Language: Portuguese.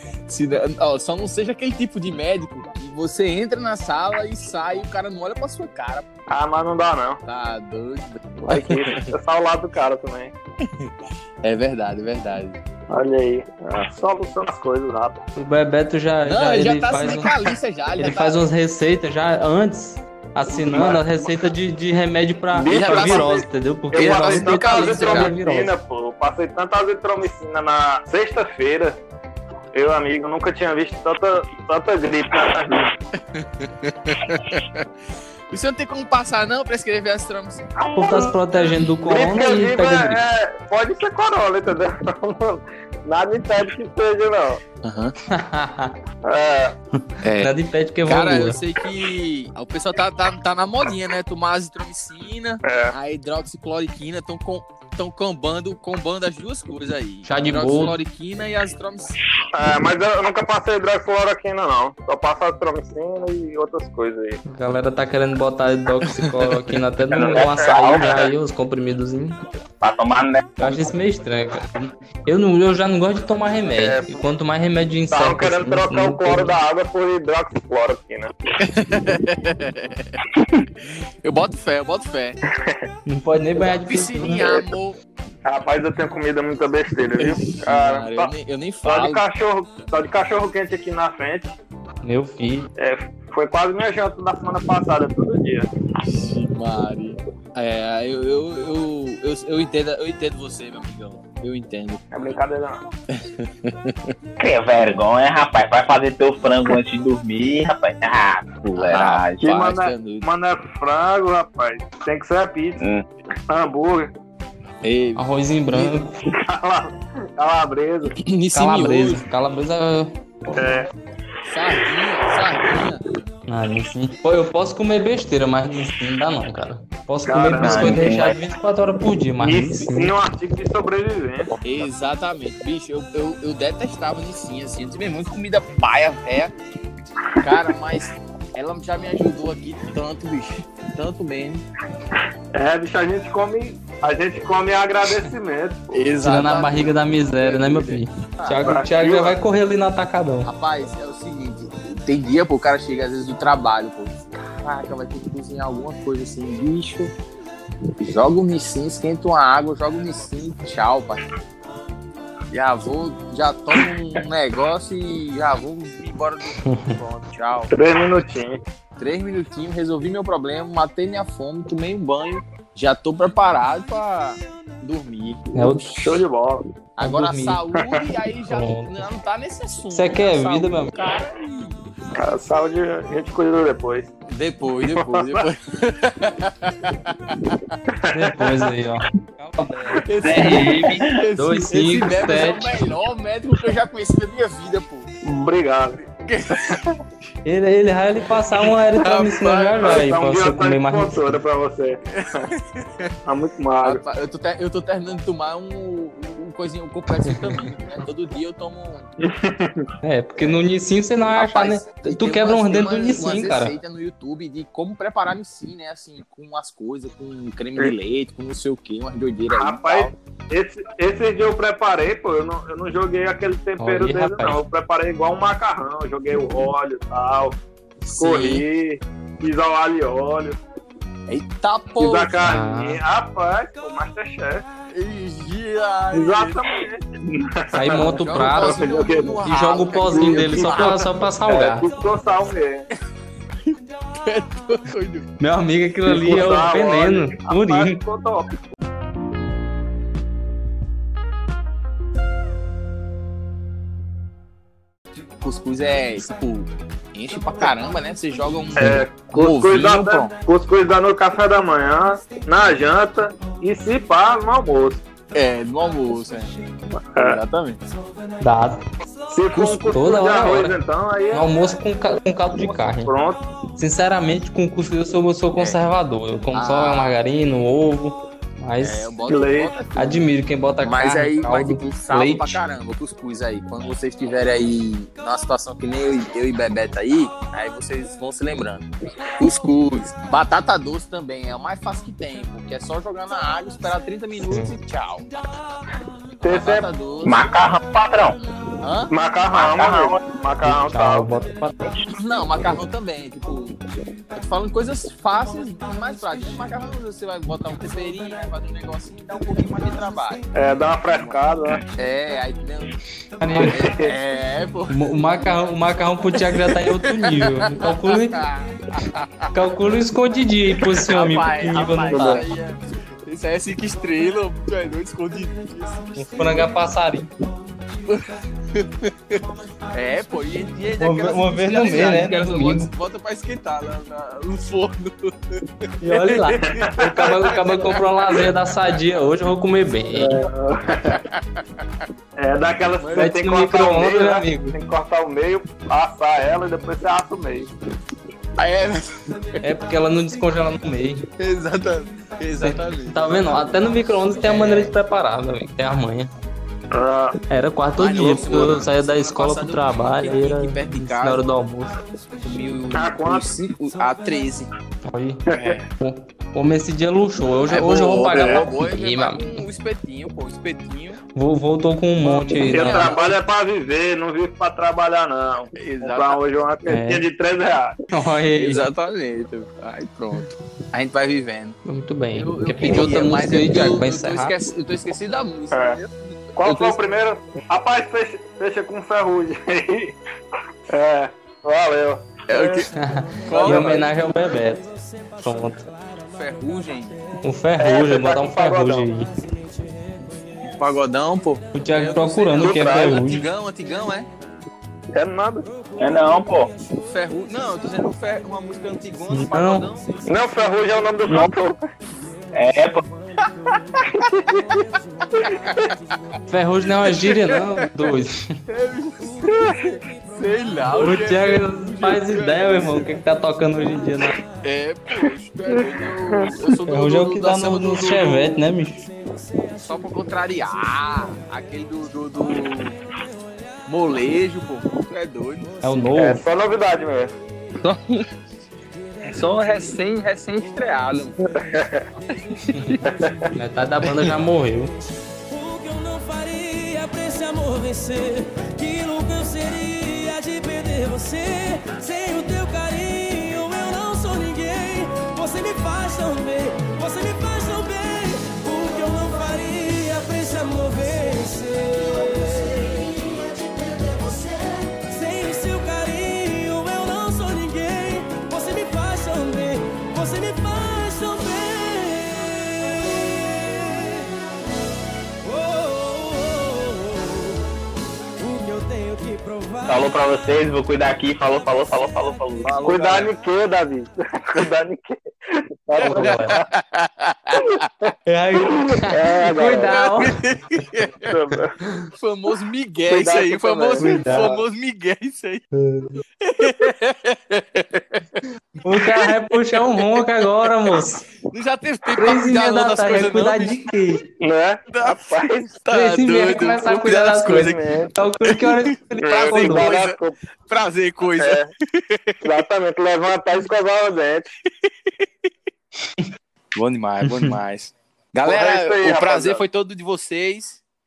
Se, der- ó, só não seja aquele tipo de médico que você entra na sala e sai e o cara não olha pra sua cara. Ah, mas não dá não. Tá doido. Vai que é só o lado do cara também. É verdade, é verdade. Olha aí. É, soluciona as coisas rápido. O Bebeto já, Não, já- ele já ele tá faz um- sindicalista já. ele já faz tá... umas receitas já antes, assinando a receita de, de remédio pra, Bicho, pra eu virose, entendeu? Porque Eu Ele nós passei tá tanta hospitalista, cara. azitromicina, pô. Eu passei tanta azitromicina na sexta-feira. Eu, amigo, nunca tinha visto tanta, tanta gripe na minha vida. E você não tem como passar, não, pra escrever as tramas. O povo tá se protegendo do Gripe que corona eu e digo pega gripe. é, é- pode ser corona, entendeu? Nada impede que seja, não. É, É. Nada impede que evolua. Cara, eu sei que o pessoal tá, tá, tá na modinha, né? Tomar azitromicina, É. a hidroxicloroquina, estão com, tão combando, combando as duas coisas aí. Chá de boldo. Hidroxicloroquina e azitromicina. é, mas eu nunca passei hidroxiloroquina, não. Só passo azitromicina e outras coisas aí. A galera tá querendo botar hidroxicloroquina até no Não, no é açaí real, já aí, os comprimidozinhos. Pra tomar, né? Eu acho isso meio estranho, cara. Eu, não, eu já não gosto de tomar remédio. É. E quanto mais remédio de inseto... Estavam querendo assim, trocar não- o cloro da água por hidroxicloroquina. Eu boto fé, eu boto fé. Não pode nem banhar de Piscininha, É. piscina. amor. Rapaz, eu tenho comida muita besteira, viu? Cara, Cara, eu, só, nem, eu nem só de falo. cachorro, só de cachorro quente aqui na frente. Meu filho. É, foi quase minha janta da semana passada, todo dia. Mari. É, eu, eu, eu, eu, eu entendo, eu entendo você, meu amigão. Eu entendo. É brincadeira, não. Que vergonha, rapaz. Vai fazer teu frango antes de dormir, rapaz. Ah, fuleiragem. que manda- tá doido. Mano, é frango, rapaz. Tem que ser a pizza. Hum. Hambúrguer, Ei, Arroz em branco, cala- calabresa. nesse calabresa. miojo, Calabresa... É, sardinha, sardinha. Ah, enfim. Pô, eu posso comer besteira, mas não dá não, cara. Posso comer Caralho. biscoito recheado 24 horas por dia, mas não isso sim. em um artigo de sobrevivência. Exatamente, bicho, eu, eu, eu detestava Nissin, assim, eu tive muito comida paia, ré. Cara, mas ela já me ajudou aqui tanto, bicho. Tanto mesmo. É, bicho, a gente come, a gente come agradecimento. Tirando a barriga da miséria, né, meu filho? Tiago, pra Thiago quê, já mano? vai correr ali no atacadão. Rapaz, é o seguinte, tem dia, pô, o cara chega às vezes do trabalho, pô. Caraca, vai ter que cozinhar alguma coisa assim, bicho. Joga o Nissin, esquenta uma água, joga o Nissin, tchau, pai. Já vou, já tomo um negócio e já vou embora do. Pronto, tchau. Três minutinhos. Três minutinhos, resolvi meu problema, matei minha fome, tomei um banho, já tô preparado pra dormir. É o- Show de bola. Agora dormir. a saúde, aí já não, Pronto. já não tá nesse assunto. Isso aqui é A vida, saúde, meu amigo. Cara, Cara, saúde a gente cuida depois. depois, depois, depois. Depois aí, ó. Esse, Dois, esse cinco, médico é sete. o melhor médico que eu já conheci da minha vida, pô. Obrigado. quê? Ele, ele vai lhe passar uma era pra me ensinar Tá, já já um então, aí, pra você comer mais. Motora pra você. tá muito magro. Rapaz, eu tô, ter- eu tô terminando de tomar um, um coisinho, um complexo vitamínico, né? Todo dia eu tomo um. É, porque no Nissin você não vai achar, né? Rapaz, e Tu tem quebra umas- uns tem dentes do umas- Nissin, umas cara. receita no YouTube de como preparar Nissin, né? Assim, com as coisas, com creme de leite, com não sei o quê, umas doideiras aí e Rapaz, tal. esse, esse dia eu preparei, pô. Eu não, eu não joguei aquele tempero Olha, dele, rapaz. não. Eu preparei igual um macarrão. Eu joguei o óleo e tal. Corri, fiz ao alho e óleo, Sim. Eita fiz a porra! carninha. Rapaz, pô, Masterchef. Exatamente. Aí monta o Joga prato pozinho e no- no e ralo, joga o que pozinho dele só pra, só pra É, salgar. ficou sal mesmo. doido. Meu amigo, aquilo ali é Ficou o sal, veneno, óleo. Rapaz, urinho. ficou top. Cuscuz é, tipo, enche pra caramba, né? Você joga um. É, um Cuscuz dá, ovinho, pô. até- cuscuz dá no café da manhã, na janta e se pá no almoço. É, no almoço, é. Exatamente. Dá. Se for um cuscuz Toda de hora, arroz, hora. então, aí Um é almoço com, ca- com caldo de carne. pronto. Sinceramente, com cuscuz eu sou, eu sou conservador. Eu como só É. Ah. a margarina, o ovo. Mas É, eu boto, Leite. boto tudo. admiro quem bota Mas carne, aí, mas caldo, tipo, salva leite. pra caramba, cuscuz aí. Quando vocês estiverem aí numa situação que nem eu, e- eu e Bebeto aí, aí vocês vão se lembrando. Cuscuz, batata doce também, é o mais fácil que tem, porque é só jogar na água, esperar 30 minutos e tchau. Esse é Batata doce. Macarrão, patrão. Hã? macarrão, macarrão, macarrão Tchau, sal. Tá, bota pra dentro. Não, macarrão também, tipo, eu tô falando coisas fáceis e mais práticas. Macarrão você vai botar um temperinho, vai fazer um negocinho, dá um pouquinho mais de trabalho. É, dá uma frescada, né? É, aí não. Caramba. É, pô. né? O macarrão, o macarrão pro Thiago já tá em outro nível. Calcula, calcula o escondidinho aí pro esse homem, pro Rapaz, que nível rapaz, não tá. isso aí é- Isso aí é cinco estrelas, tu é doido, escondido. Um franga passarinho. É, pô, e, e ainda Uma ve- uma vez no mês, né, Aquelas no domingo. bota- Bota pra esquentar lá na- no forno. E olha lá. O cabelo, o cabelo comprou uma lasanha da sadia. Hoje eu vou comer bem. É daquelas que você Mete tem que no cortar o micro-ondas, meio, meu né? amigo. Tem que cortar o meio, assar ela e depois você assa o meio. Aí É, É porque ela não descongela no meio. exatamente. Exatamente. Tá vendo? Até no micro-ondas tem a maneira de preparar, meu amigo. Tem a manha. Ah, Era quase todo Ai, dia, né, porque loucura. eu saía da Semana escola passada pro eu trabalho, fui aqui era perto de na casa. hora do almoço. Comi o- Tá, quanto? o cinco- Ah, A 13. Aí, o homem esse dia luxou. Hoje, É hoje eu vou boa, pagar é pra boa, comer, eu meu já amigo. com o espetinho, pô, o um espetinho. Vou- Voltou com um monte aí. eu na- trabalho é pra viver, não vivo pra trabalhar, não. Comprar hoje uma quentinha É. de 3 reais. Olha aí. Exatamente. Aí pronto. A gente vai vivendo. Muito bem. Eu, eu Quer pedir outra queria, é mas música eu- aí, Thiago, eu- pra eu tô encerrar? esquece- Eu tô esquecido da música. É. viu? Qual Eu foi tô o primeiro? Rapaz, fecha, fecha com ferrugem aí. É, valeu. É o que? Em Qual? homenagem ao Bebeto. Pronto. Ferrugem. Um ferrugem, É, tá botar um ferrugem aí. Pagodão, pô. O Thiago Tá procurando o que é Praia. ferrugem. Antigão, antigão, é? É nada. É não, pô. Ferru... Não, eu tô dizendo fer... uma música antigona, Não. pagodão. Não, ferrugem é o nome do cantor. É, pô. Ferrugem não é uma gíria, não, doido. Sei lá. é O Thiago não faz ideia, meu irmão, o que, que tá tocando hoje em dia. Não. É, pô. Eu, eu sou do, Ferrugem é o que da dá samba no, do- no do- Chevette, né, bicho? Só pra contrariar. Aquele do... do, do... Molejo, pô. Tu é doido. É o É novo. só novidade mesmo. É Só recém, recém estreado. Metade da banda já morreu. O que eu não faria pra esse amor vencer? Que louco eu seria de perder você? Sem o teu carinho eu não sou ninguém. Você me faz tão bem, você me faz tão bem. O que eu não faria pra esse amor vencer? Sem o seu carinho eu não sou ninguém. Você me faz tão bem, você me faz tão bem. Oh, oh, oh, oh. O que eu tenho que provar? Falou pra vocês, vou cuidar aqui. Falou, falou, falou, falou, falou. Cuidado em quê, Davi? Cuidado em quê? Falou, galera. E aí, É, né? cuidado. galera. Famoso Miguel, Cuidado isso aí. com o Famoso, Cuidado. famoso Miguel, isso aí. O cara vai puxar um ronco agora, moço. Não já teve tempo pra Três e cuidar meia não da das tarde, vai coisas, cuidar não. bicho? de quê? Né? Rapaz, né? Tá Três e meia, doido. começar Vou cuidar das coisas. mesmo. Então, que hora ele É, Prazer, cuidar coisa. né? das coisas. Prazer, coisa. É. Exatamente, levantar e escovar o dente. Bom demais, bom é demais. Porra, é Galera, isso aí, o prazer rapaziada. foi todo de vocês.